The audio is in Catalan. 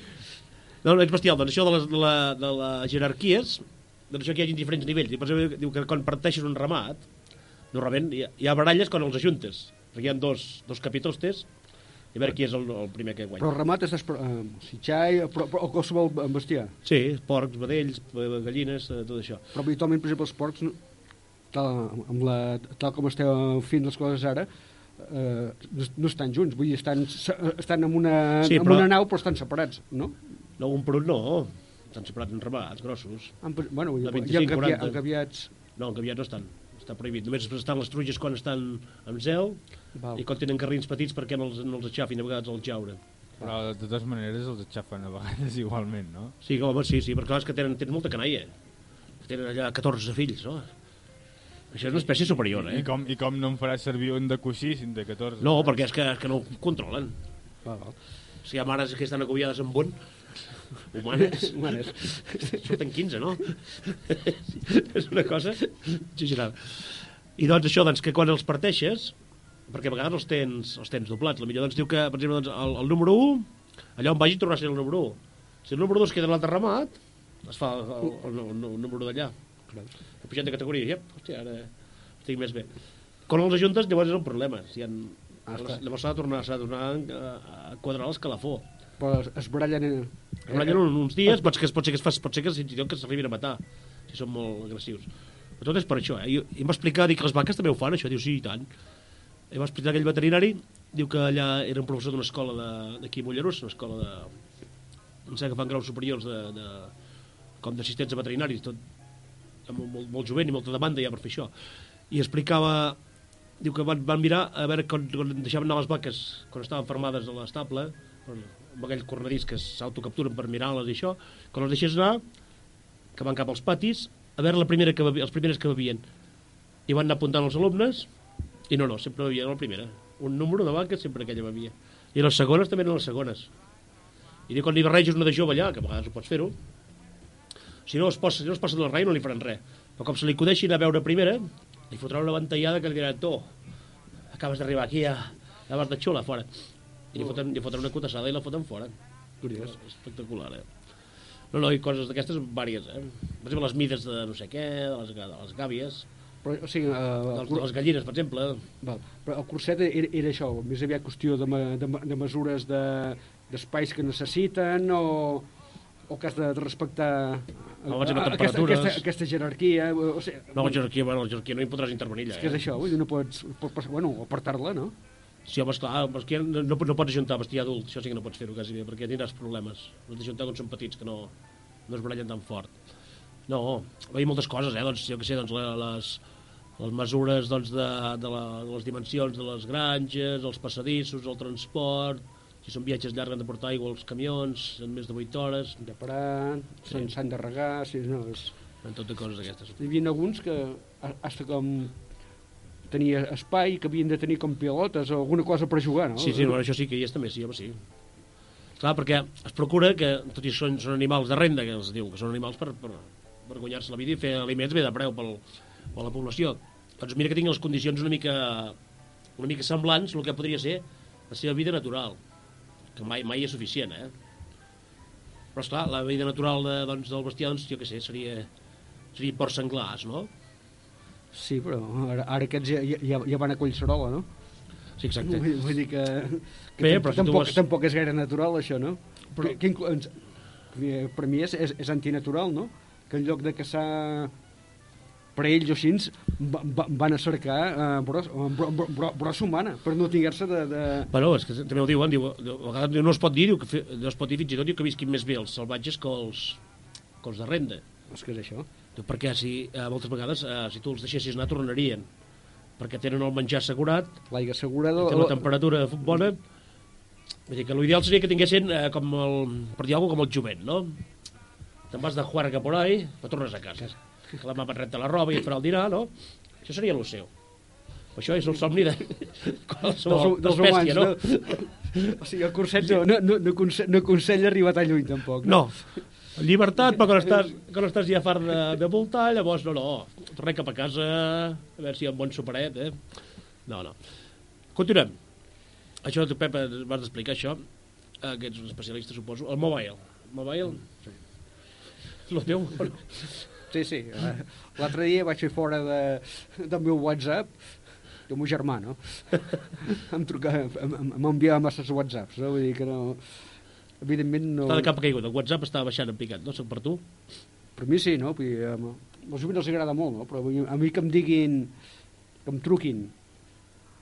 No, no, és bestial. Doncs això de les, de la, de les jerarquies, doncs això que hi hagi diferents nivells. I per exemple, diu que quan parteixes un ramat, normalment hi ha, hi ha baralles quan els ajuntes. Perquè hi ha dos, dos capitostes i a veure qui és el, el primer que guanya. Però remat és uh, sitxai, però, però, o qualsevol bestiar. Sí, porcs, vedells, eh, gallines, eh, tot això. Però habitualment, per exemple, els porcs, tal, amb la, tal com esteu fent les coses ara, eh, no, estan junts, vull dir, estan, se- estan en una, Sí, en però- una nau però estan separats, no? No, un per un no. Estan separats en ramats grossos. Pre- bueno, vull De dir, hi ha 25, encabia, 40. encabiats... No, engabiats no estan. Està prohibit. Només estan les truges quan estan amb zel Val. i quan tenen carrins petits perquè no els, no els aixafin a vegades al jaure. Però de totes maneres els aixafen a vegades igualment, no? Sí, home, sí, sí, perquè clar, és que tenen, tenen molta canalla. Tenen allà 14 fills, no? Això és una espècie superior, eh? I com, I com no em faràs servir un de coixí si en té 14? No, perquè és que, és que no ho controlen. Val, val. Si hi ha mares que estan acobiades amb un, humanes, Humanes. surten 15, no? és una cosa exagerada. I doncs això, doncs, que quan els parteixes, perquè a vegades els tens, els tens doblats, la millor doncs diu que, per exemple, doncs, el, el número 1, allà on vagi tornarà a ser el número 1. Si el número 2 queda en l'altre ramat, es fa el, el, el, el, número d'allà. He pujat de categoria, ep, hòstia, ara estic més bé. Quan els ajuntes, llavors és un problema. Si han, Ah, llavors s'ha de tornar, s'ha de tornar a, a quadrar l'escalafó. Es, es barallen... En... Es barallen un- uns dies, pot que, pot ser que es pot ser que fins i tot que s'arribin a matar, si són molt agressius. Però tot és per això, eh? I, i em va explicar, dic que les vaques també ho fan, això, diu, sí, i tant. I va explicar aquell veterinari, diu que allà era un professor d'una escola d'aquí a Mollerús, una escola de... Em sembla que fan graus superiors de, de, com d'assistents veterinaris, tot molt, molt, molt jovent i molta demanda ja per fer això. I explicava, diu que van, van mirar a veure quan, quan deixaven anar les vaques quan estaven fermades a l'estable, amb aquell cornadís que s'autocapturen per mirar-les i això, quan les deixés anar, que van cap als patis, a veure la primera que els primeres que bevien. I van anar apuntant els alumnes, i no, no, sempre bevien la primera. Un número de vaques sempre aquella bevia. I les segones també eren les segones. I quan li barreges una de jove allà, que a vegades ho pots fer-ho, si no es posa, si no es passa de la raia no li faran res. Però com se li acudeixin a veure primera, li fotran una ventallada que li diran, tu, acabes d'arribar aquí a, a Bar de Xula, fora. I li foten, li foten una cutassada i la foten fora. Curiós. Espectacular, eh? No, no, i coses d'aquestes vàries, eh? Per exemple, les mides de no sé què, de les, de les gàbies, Però, o sigui, de, uh, de les gallines, per exemple. Val. Però el curset era, era això, més aviat qüestió de, de, de mesures de- d'espais que necessiten o, o que has de, de respectar No, vaig a les aquesta, temperatures. aquesta, aquesta jerarquia. O, o sigui, No, la jerarquia, bueno, la jerarquia no hi podràs intervenir allà, és que és eh? això, vull dir, no pots, pots bueno, apartar-la, no? Sí, home, esclar, no, no, no pots ajuntar bestiar adult, això sí que no pots fer-ho quasi bé, perquè tindràs problemes. No has d'ajuntar quan són petits, que no, no es barallen tan fort. No, hi ha moltes coses, eh? Doncs, jo què sé, doncs, les, les mesures doncs, de, de, la, de les dimensions de les granges, els passadissos, el transport, si són viatges llargs han de portar aigua als camions, en més de 8 hores, De parar, s'han s'han de regar, sí, no, és... en tot de coses aquestes. Hi havia alguns que ha- hasta com tenia espai que havien de tenir com pilotes o alguna cosa per jugar, no? Sí, sí, no, això sí que hi és també, sí, home, sí. Clar, perquè es procura que, tot i que són, són animals de renda, que els diu, que són animals per, per, per guanyar-se la vida i fer aliments bé de preu pel, per la població. Doncs mira que tinguin les condicions una mica, una mica semblants el que podria ser la seva vida natural, que mai, mai és suficient, eh? Però, esclar, la vida natural de, doncs, del bestiar, doncs, jo què sé, seria, seria porcs senglars, no? Sí, però ara, ara aquests ja, ja, ja van a Collserola, no? Sí, exacte. Vull, vull dir que, que Bé, tam- però si tu tampoc, vas- tampoc és gaire natural, això, no? Però-. Que, ens, eh, per mi és, és, és antinatural, no? Que en lloc de caçar per ells o així, va, va, van a cercar eh, bros, bro, bro, bro, brossa humana, per no tinguer-se de, de... Bueno, és que també ho diuen, diu, no es pot dir, diu, que no es pot dir fins i tot diu, que visquin més bé els salvatges que els, que els de renda. És que és això. Diu, perquè si, eh, moltes vegades, eh, si tu els deixessis anar, tornarien. Perquè tenen el menjar assegurat, L'aigua assegurada... té la temperatura bona. Vull dir que l'ideal seria que tinguessin eh, com el, per dir alguna cosa, com el jovent, no? Te'n vas de juerga por ahí, però tornes a casa. La mama et la roba i et farà el dinar, no? Això seria el seu. Això és el somni de qualsevol dels, dels humans, no? O sigui, el curset no, no, no, no, conse- no aconsella arribar tan lluny, tampoc. No. Llibertat, però quan estàs, quan estàs ja fart de, de voltar, llavors no, no. Tornem cap a casa, a veure si hi ha un bon superet, eh? No, no. Continuem. Això, tu, Pep, ens vas explicar això, eh, que ets un especialista, suposo. El mobile. Mobile? Sí. Lo teu? no? Sí, sí. eh, L'altre dia vaig fer fora de, del meu WhatsApp del meu germà, no? em trucava, m'enviava masses whatsapps, no? Vull dir que no... Evidentment no... Està de cap caigut. El WhatsApp està baixant en picat, no? Per tu? Per mi sí, no? Vull dir, als joves els agrada molt, no? Però a mi que em diguin, que em truquin,